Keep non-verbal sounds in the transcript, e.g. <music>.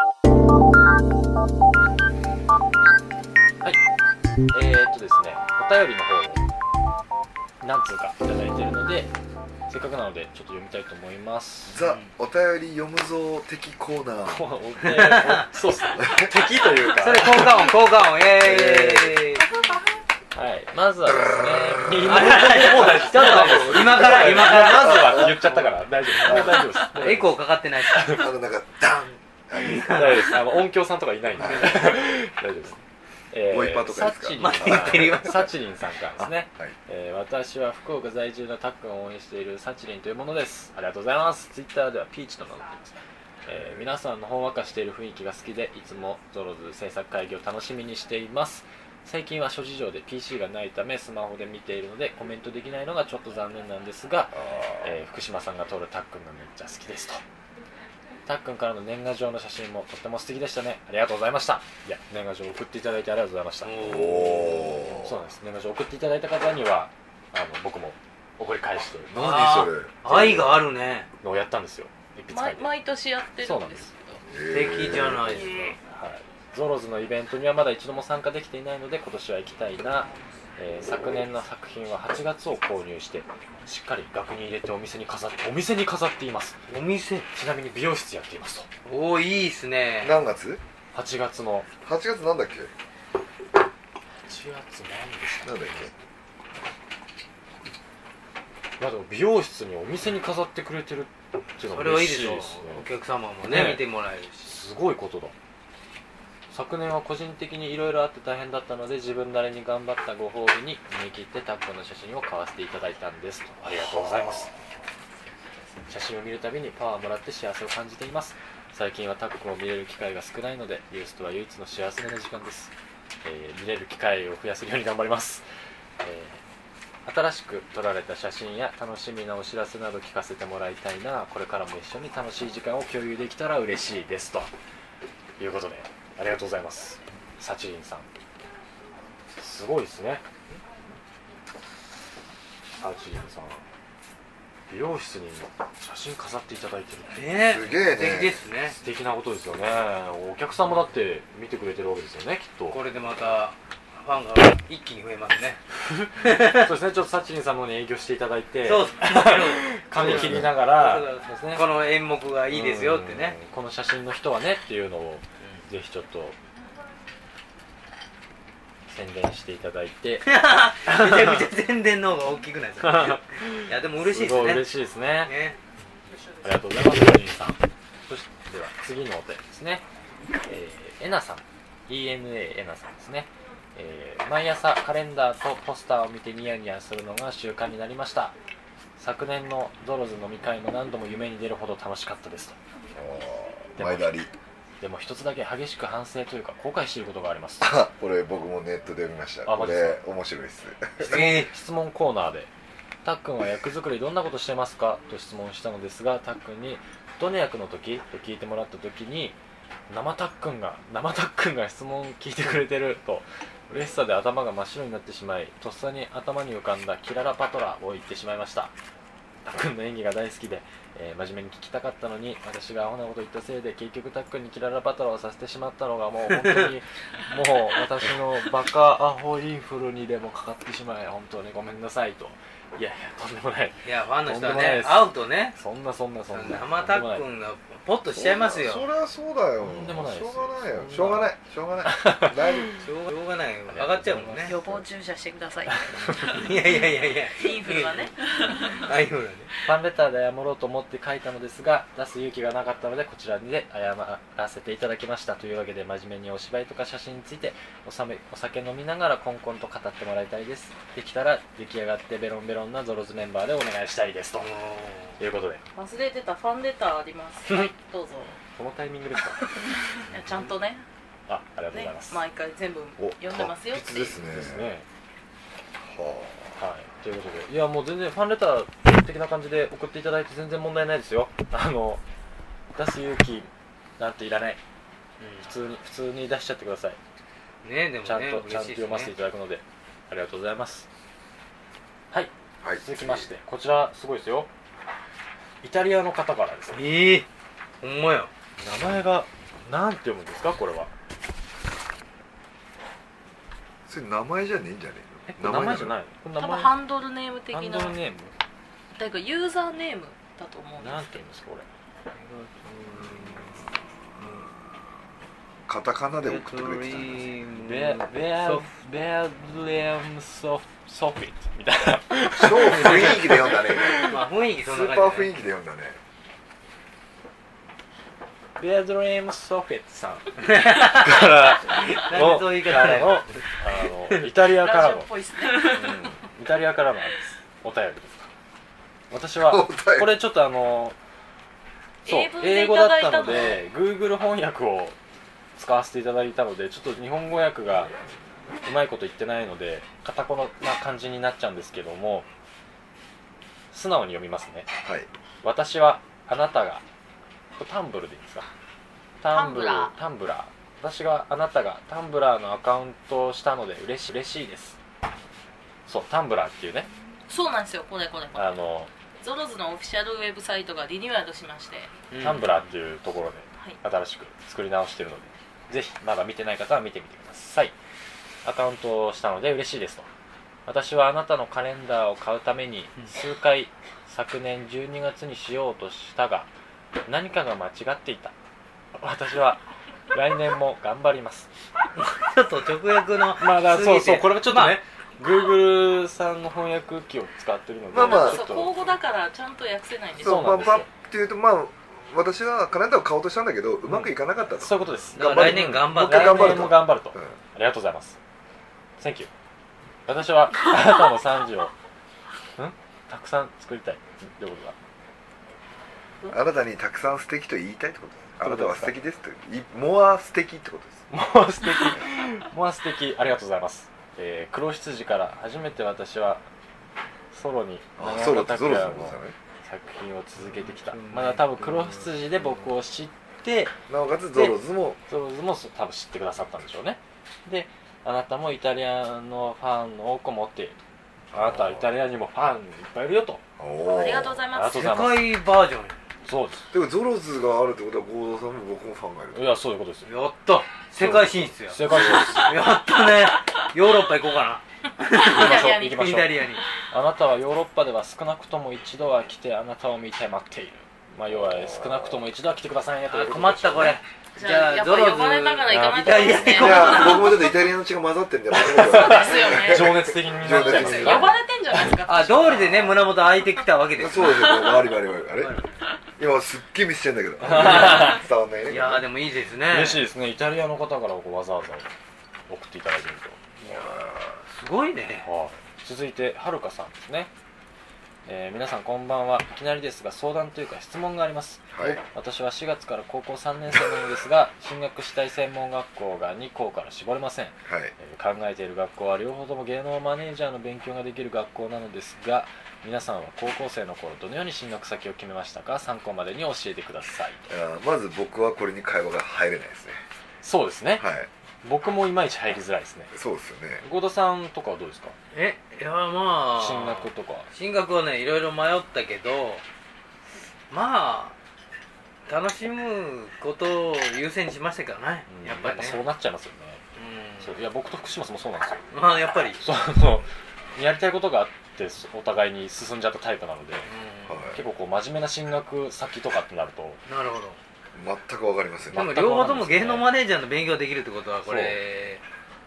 いえー、っとですねお便りの方を何通かいただいてるのでせっかくなのでちょっと読みたいと思いますザ・お便り読むぞ的コーナーもうお手おそうっすね <laughs> 敵というかそれ効果音効果音イエーイはいまずは <laughs> ですねもう大丈夫今から今からまずはって言っちゃったから大丈夫ですもう大丈夫ですエコーかかってないしあのなんかダンあいい大丈夫ですあの音響さんとかいないんで大丈夫ですえボイパとかですかサチリンまあ言ってるよさんサチリンさんからですね、はいえー私は福岡在住のタックンを応援しているサチリンというものですありがとうございますツイッターではピーチと名乗っています、えー皆さんのほんわかしている雰囲気が好きでいつもゾロズ制作会議を楽しみにしています最近は諸事情で PC がないためスマホで見ているのでコメントできないのがちょっと残念なんですがあえー福島さんが撮るたっくんがめっちゃ好きですとたっくんからの年賀状の写真もとっても素敵でしたねありがとうございましたいや年賀状送っていただいてありがとうございましたーおおそうなーんです年賀状送っていただいた方にはあの僕も送り返して何それ愛があるねのをやったんですよ一筆書い毎て、毎年やってるんです素敵じゃないですはい、ゾロズのイベントにはまだ一度も参加できていないので今年は行きたいな、えー昨年の作品は8月を購入してしっかり額に入れてお店に飾ってお店に飾っていますかお店ちなみに美容室やっていますとおおいいっすね何月8月の ?8 月なんだっけ8月何でしたなんだっまあでも美容室にお店に飾ってくれてるっていうのそはれはい嬉いでししいょですおね客様もねね見てもらえるしすごいことだ昨年は個人的にいろいろあって大変だったので自分なりに頑張ったご褒美に見に切ってタックの写真を買わせていただいたんですとありがとうございます写真を見るたびにパワーもらって幸せを感じています最近はタックを見れる機会が少ないのでユースとは唯一の幸せな時間です、えー見れる機会を増やせるように頑張ります、えー新しく撮られた写真や楽しみなお知らせなど聞かせてもらいたいなこれからも一緒に楽しい時間を共有できたら嬉しいですということでありがとうございますサチリンさんすごいですねサチリンさん美容室に写真飾っていただいてるってねすげえね素敵ですね素敵なことですよねお客さんもだって見てくれてるわけですよねきっことれでまたファンが一気に増えますねそうですねちょっとサチリンさんの方に営業していただいて <laughs> そう髪切りながらそうそうですね <laughs> この演目がいいですよってねうんこの写真の人はねっていうのをぜひちょっと宣伝していただいてめちゃくちゃ宣伝の方が大きくないですか <laughs> いやでも <laughs> 嬉しいですごいね嬉しいですねねありがとうございます、ジョニーさん。そしてでは、次のお便りですね。えー、えなさん。ENA えなさんですね。えー毎朝カレンダーとポスターを見てニヤニヤするのが習慣になりました。昨年のゾロズ飲み会も何度も夢に出るほど楽しかったですと。け前だりでも一つだけ激しく反省というか後悔していることがあります。あこれ僕もネットで見ましたあマこジですれ面白いっすえ質問コーナーで「たっくんは役作りどんなことしてますか?」と質問したのですがたっくんに「どの役の時?」と聞いてもらった時に生たっくんが生たっくんが質問聞いてくれてると嬉しさで頭が真っ白になってしまいとっさに頭に浮かんだ「キララパトラ」を言ってしまいましたたっくんの演技が大好きで、えー真面目に聞きたかったのに私がアホなこと言ったせいで結局たっくんにキララパトラをさせてしまったのがもう本当にもう私のバカアホインフルにでもかかってしまい本当にごめんなさいといやいやとんでもないいやファンの人はとんでもないでねす会うとねそんなそんなそんな生たっくんがポッとしちゃいますよそりゃそうだよとんでもないしですょうがないよそんなしょうがないし <laughs> ょうがない大丈しょうしょうがないよ上がっちゃうもんねけど予防注射してくだ <laughs> さいいやいやいやいやインフルはねあインフルはねファンレターで謝ろうと思って書いたのですが出す勇気がなかったのでこちらで謝らせていただきましたというわけで真面目にお芝居とか写真についておさめお酒飲みながらコンコンと語ってもらいたいですできたら出来上がってベロンベロンなゾロズメンバーでお願いしたいですということで忘れてたファンレターありますはいどうぞこのタイミングです <laughs> かいやちゃんとねあありがとうございねます、毎回全部夫読んでますよっ達て筆いでうすねですねははい、ということで、いや、もう全然ファンレター的な感じで送っていただいて全然問題ないですよ。あの、出す勇気なんていらない。普通に、普通に出しちゃってください。ねでもねちゃんと、ちゃん嬉としい読ませていねただくので、ありがとうございます。はい、はい続きましてこちらすごいですよイタリアの方からですねええほんまや名前がなんて読むんですかこれはそれ名前じゃねえんじゃねええ名の前じゃいないこれ名多分前ハンドルネーム的ハンなドルネームだからユーザーネームだと思うんでなんすてけ言どうんですかこれカタカナで送ってくれてたんですベベアソフベアレムソフソフィットみたいな超雰囲気で読んだね <laughs> まあ雰囲気スそんなー感じパー雰囲気気で読んだねベアレムソフィットさんからなんでそういう言い方だよのあのイタリアからラジオのっぽいっすねイタリアからのお便りですか私おは便りこれちょっとあのそう英文で英い語だただっいたたのので Google 翻訳を使わせていただいたのでちょっと日本語訳がうまいこと言ってないので片言な感じになっちゃうんですけども素直に読みますねはい私はあなたがこれタンブルでいいんですかタンブルタンブラータンブラー私があなたがタンブラーのアカウントをしたので嬉しい嬉しいですそうタンブラーっていうね <laughs> そうなんですよこれこれこれあの、ゾロズのオフィシャルウェブサイトがリニューアルしましてタンブラーっていういうところはいで新しく作り直してるのでぜひまだ見てない方は見てみてくださいアカウントをしたので嬉しいですと私はあなたのカレンダーを買うためにうん数回昨年12月にしようとしたが何かが間違っていた私は来年も頑張りますちょっと直訳のまあだからそうそうこれはちょっとまね、Google さんの翻訳機を使ってるのでまあまあちそょうっと口語だからちゃんと訳せないんですそそううなパんですよッパッっていうとまあ私はカレンダーを買おうとしたんだけどうまくいかなかったと、そういうことですだから来年頑張もうっ一回て頑張来ると年も頑張るとうんありがとうございます。Thank you。私はあなたの賛辞を、 <laughs> んたくさん作りたい。ってことだ。あなたにたくさん素敵と言いたいってことですあなたは素敵ですといモア素敵ってことです <laughs> もう素敵。もう素敵。ありがとうございます。えー、黒羊から初めて私はソロにあそうだゾロゾロのですよね作品を続けてきたうん。まだ多分黒羊で僕を知って、なおかつゾロズもゾロズもそう多分知ってくださったんでしょうね。で、あなたもイタリアのファンの多くを持っている。あなたはイタリアにもファンいっぱいいるよと。おーありがとうございありまがすとう世ございます界バージョンそうです。でもゾロズがあるってことは郷田さんも僕もファンがいるいや、そういうことですよ。やった世界進出や正解です。やったねヨーロッパ行こうかイタリア行きにまなしょうイタリアにあなたはヨーロッパでは少なくとも一度は来てあなたを見て待っているまあ要は少なくとも一度は来てくださいねというあことで困ったこれじゃあやっぱ呼ばれながら行かないとダメですねいいやや僕もちょっとイタリアの血が混ざってんじゃないですよね情熱的になっちゃいます情熱的呼よばれてんじゃないですかあ道理でね胸元開いてきたわけですそうですよね、バリバリバリあれ今すっげえ見せて <laughs> んだけど伝わんないねいやーでもいいですね嬉しいすですねイタリアの方からこうわざわざ送っていただいてるごいねと、はい続いてはるかさんですね、えー皆さんこんばんはいきなりですが相談というか質問がありますはい私は4月から高校3年生なのですが進学したい専門学校が2校から絞れませんはいえー考えている学校は両方とも芸能マネージャーの勉強ができる学校なのですが皆さんは高校生の頃どのように進学先を決めましたか参考までに教えてくださいあーまず僕はこれに会話が入れないですねそうですね、はい僕もいまいち入りづらいですねそうですよね後田さんとかはどうですかえいやまあ進学とか進学はねいろいろ迷ったけどまあ楽しむことを優先にしましたけどね、うんやっぱりねそうなっちゃいますよね、うそういや僕と福島さんもそうなんですよ <laughs> んまあやっぱり、うん、そのやりたいことがあってそお互いに進んじゃったタイプなのではい結構こう真面目な進学先とかってなるとなるほど全くわかりませんでも全く両わか方とんないもですね芸能マネージャーの勉強ができるってことはこれ